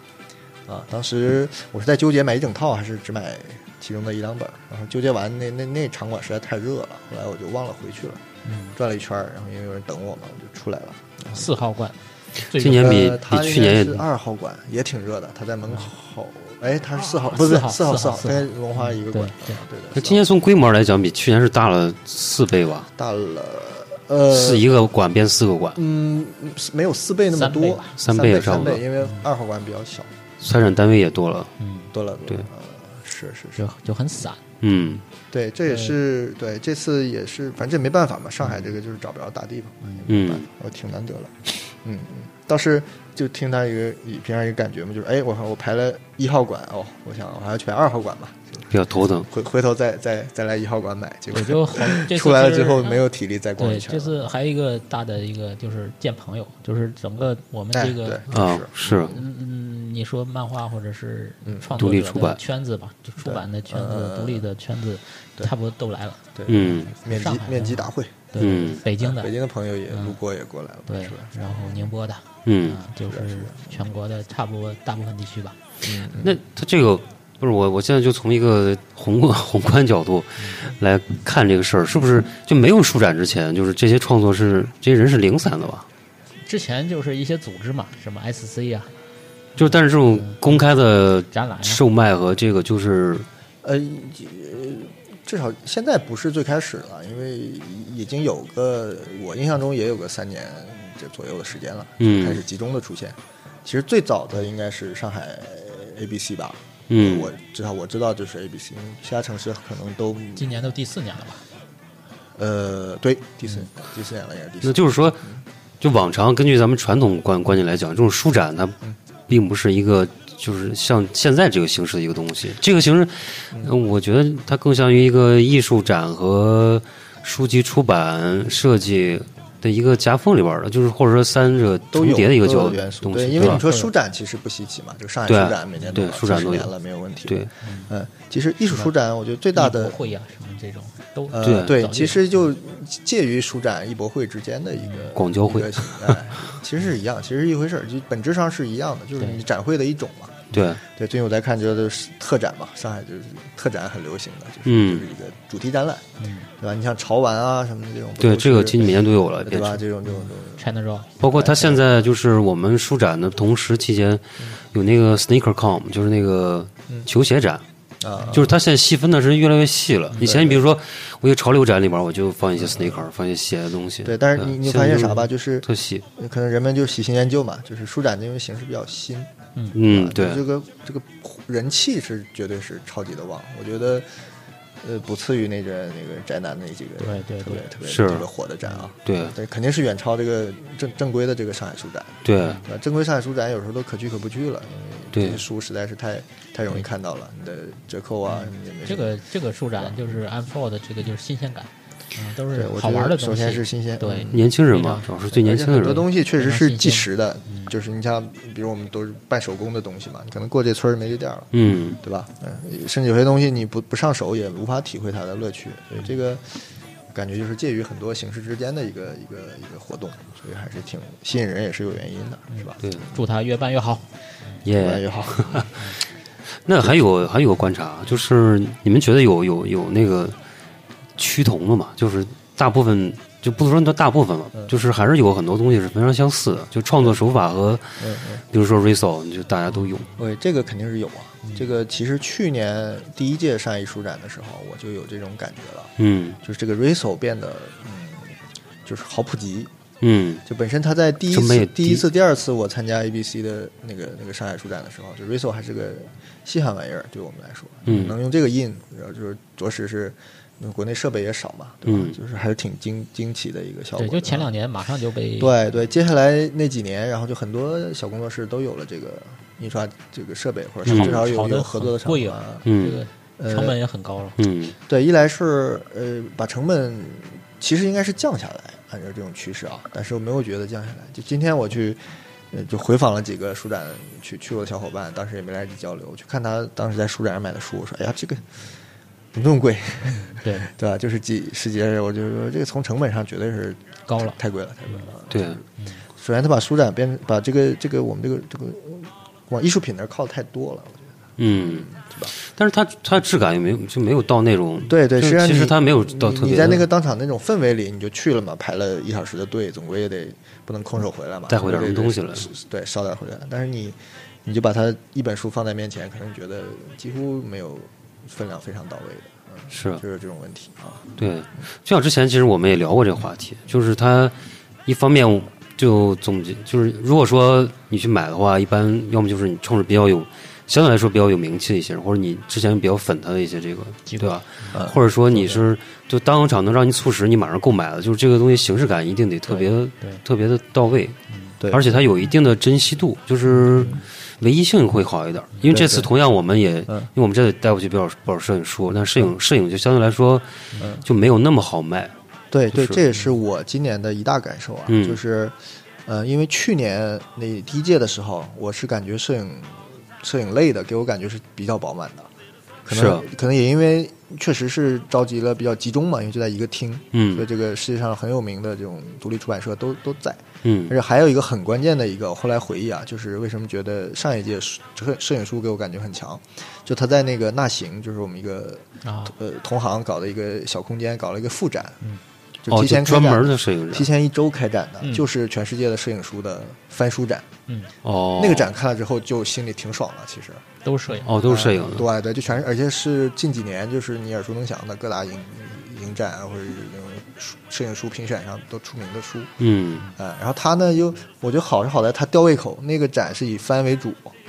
啊，当时我是在纠结买一整套还是只买其中的一两本儿，然后纠结完那那那场馆实在太热了，后来我就忘了回去了，嗯转了一圈儿，然后因为有人等我嘛，我就出来了。四号罐，最今年比呃它比应去该年是也二号馆，也挺热的，他在门口，哎，他是四号，啊不是四号四号，四四号号，四号嗯跟龙华一个对馆，对对的。那四号今年从规模来讲，比去年是大了四倍吧？大了，呃，是一个馆变四个馆，嗯，没有四倍那么三倍多吧，三三倍也差三不多倍，因为二号馆比较小，参展单位也多了。嗯，多了，对呃是是是就，就很散，嗯，对，这也是对，这次也是，反正这没办法嘛，上海这个就是找不着大地方嘛，也没办法，我挺难得了，嗯，嗯倒是就听他一个以平常一个感觉嘛，就是哎，我我排了一号馆哦，我想我还要去排二号馆嘛，就比较头疼。回回头再再再来一号馆买，结也就果好。 这次出来了其之实后没有体力再逛对，一圈这了，次还有一个大的一个就是见朋友，就是整个我们哎这个、对啊，是，嗯嗯，你说漫画或者是嗯创独作立者出的版圈子吧，就出版的圈嗯嗯子、嗯独立的圈子，对差不多都来了。对，嗯面上积海的面积大会，啊对，嗯北京的，北京的朋友也嗯路过也过来了，对是吧？，然后宁波的，嗯，啊，就是全国的差不多大部分地区吧。嗯，那他这个不是我，我现在就从一个宏观宏观角度来看这个事儿，是不是就没有书展之前，就是这些创作是这些人是零散的吧？之前就是一些组织嘛，什么 SC 啊、就但是这种公开的展览啊，售卖和这个就是呃，至少现在不是最开始了，因为已经有个我印象中也有个三年这左右的时间了，嗯开始集中的出现。其实最早的应该是上海 ABC 吧，嗯我至少我知道就是 ABC，因为其他城市可能都今年都第四年了吧？呃对第四、第四年了应该是第四那就是说，就往常根据咱们传统观观念来讲，这种书展它并不是一个就是像现在这个形式的一个东西。这个形式，呃我觉得它更像于一个艺术展和书籍出版设计的一个夹缝里边儿的，就是或者说三者都重有叠的一个都角有元素，东西，对，因为吧你说书展其实不稀奇嘛，就上海对啊书展每年都对有书展几十都有年了没有问题，对，嗯，其实艺术书展我觉得最大艺的博会啊，什么这种都呃，嗯对对，其实就介于书展、艺博会之间的一个嗯广交会一个 哎，其实是一样，其实是一回事儿，就本质上是一样的，就是对你展会的一种嘛。对，对，最近我在看就是特展嘛，上海就是特展很流行的，就是、嗯就是一个主题展览，嗯对吧？你像潮玩啊什么的这种，对，都是这个今年每年都有了，对变吧？成。这种这种这种， ，China Rock，包括它现在就是我们书展的同时期间，有那个 sneaker com，就是那个球鞋展，啊，就是它现在细分的是越来越细了。以前你比如说，我一个潮流展里边，我就放一些 sneaker，放一些鞋的东西。嗯对，但是你你发现啥吧？就是特细，可能人们就喜新厌旧嘛，就是书展这种形式比较新，嗯啊，对，这个这个人气是绝对是超级的旺，我觉得呃不次于那个那个宅男那几个对对特别对特别是嗯特别火的展啊，对对，肯定是远超这个正正规的这个上海书展，对对吧？正规上海书展有时候都可去可不去了，因对为这些书实在是太太容易看到了，你的折扣啊什么的也没什这么。个这个书展就是 unfold 这个就是新鲜感，嗯，都对是，我好觉得玩的东西。首先是新鲜，对嗯年轻人嘛，主要是最年轻的而且很多人。东西确非实常是新即鲜时的，就是你像，比如我们都是办手工的东西嘛，你可能过这村儿没这店儿了，嗯，对吧？嗯，甚至有些东西你不不上手也无法体会它的乐趣，所以这个感觉就是介于很多形式之间的一个一个一个活动，所以还是挺吸引人，也是有原因的，是吧？对，祝它越办越好。越来耶。越好。 那还有还有个观察，就是你们觉得有有有那个趋同的嘛？就是大部分就不说大部分了，嗯就是还是有很多东西是非常相似的，就创作手法和嗯嗯，比如说 r i s o 就大家都有。对，这个肯定是有啊。嗯这个其实去年第一届上艺书展的时候，我就有这种感觉了，嗯就是这个 riso 变得嗯，就是好普及，嗯就本身他在第一就没有次、第第一次、第二次我参加 ABC 的那个那个上海书展的时候，就 Riso 还是个稀罕玩意儿，对我们来说，嗯能用这个印，然后就是着实是，嗯国内设备也少嘛，对吧？嗯就是还是挺惊惊奇的一个效果对，的。就啊前两年马上就被对对，接下来那几年，然后就很多小工作室都有了这个印刷这个设备，或者嗯是至少炒有得有合作的厂贵商啊啊。这嗯个成本也很高了。嗯对，一来是呃把成本其实应该是降下来，按照这种趋势啊，但是我没有觉得降下来。就今天我去，呃，就回访了几个书展去去过的小伙伴，当时也没来得及交流，我去看他当时在书展上买的书，我说哎呀这个。怎么这么贵， 对，对吧？就是几十几，我就说这个从成本上绝对是高了太贵了，太贵了。对，首先，他把书展变，把这个这个我们这个这个往艺术品那儿靠得太多了，我觉得嗯，但是它它质感也没有就没有到那种对对，就实际上其实你它没有到特别你的你在那个当场那种氛围里，你就去了嘛，排了一小时的队，总归也得不能空手回来嘛，带回点对什么对东西来是是对，捎点回来。但是你你就把它一本书放在面前，可能觉得几乎没有分量非常到位的，嗯，是啊就是这种问题啊，对，就像之前其实我们也聊过这个话题，就是它一方面就总结，就是如果说你去买的话，一般要么就是你冲着比较有相对来说比较有名气的一些人，或者你之前比较粉他的一些这个，机对构吧？或者说你是就当场能让你促使你马上购买的，就是这个东西形式感一定得特别的对对特别的到位，对，而且它有一定的珍惜度，就是唯一性会好一点儿。因为这次同样我们也，因为我们这次带过去不少不少摄影书，但摄影摄影就相对来说就没有那么好卖。对对，是这也是我今年的一大感受啊，嗯就是，呃，因为去年那第一届的时候，我是感觉摄影摄影类的给我感觉是比较饱满的，可是能啊可能也因为确实是召集了比较集中嘛，因为就在一个厅，所以嗯这个世界上很有名的这种独立出版社都都在，而嗯且还有一个很关键的一个，我后来回忆啊，就是为什么觉得上一届摄摄影书给我感觉很强，就他在那个纳行，就是我们一个啊，呃同行搞的一个小空间，搞了一个副展，嗯就哦，提就前开专展、门的摄影提人前一周开展的，嗯就是全世界的摄影书的翻书展。嗯，哦，那个展看了之后，就心里挺爽了。其实都摄影。哦都是摄影的，对对，就全是，而且是近几年就是你耳熟能详的各大影影展啊，或者是那种书摄影书评选上都出名的书。嗯，嗯，然后他呢又，我觉得好是好在他吊胃口，那个展是以翻为主，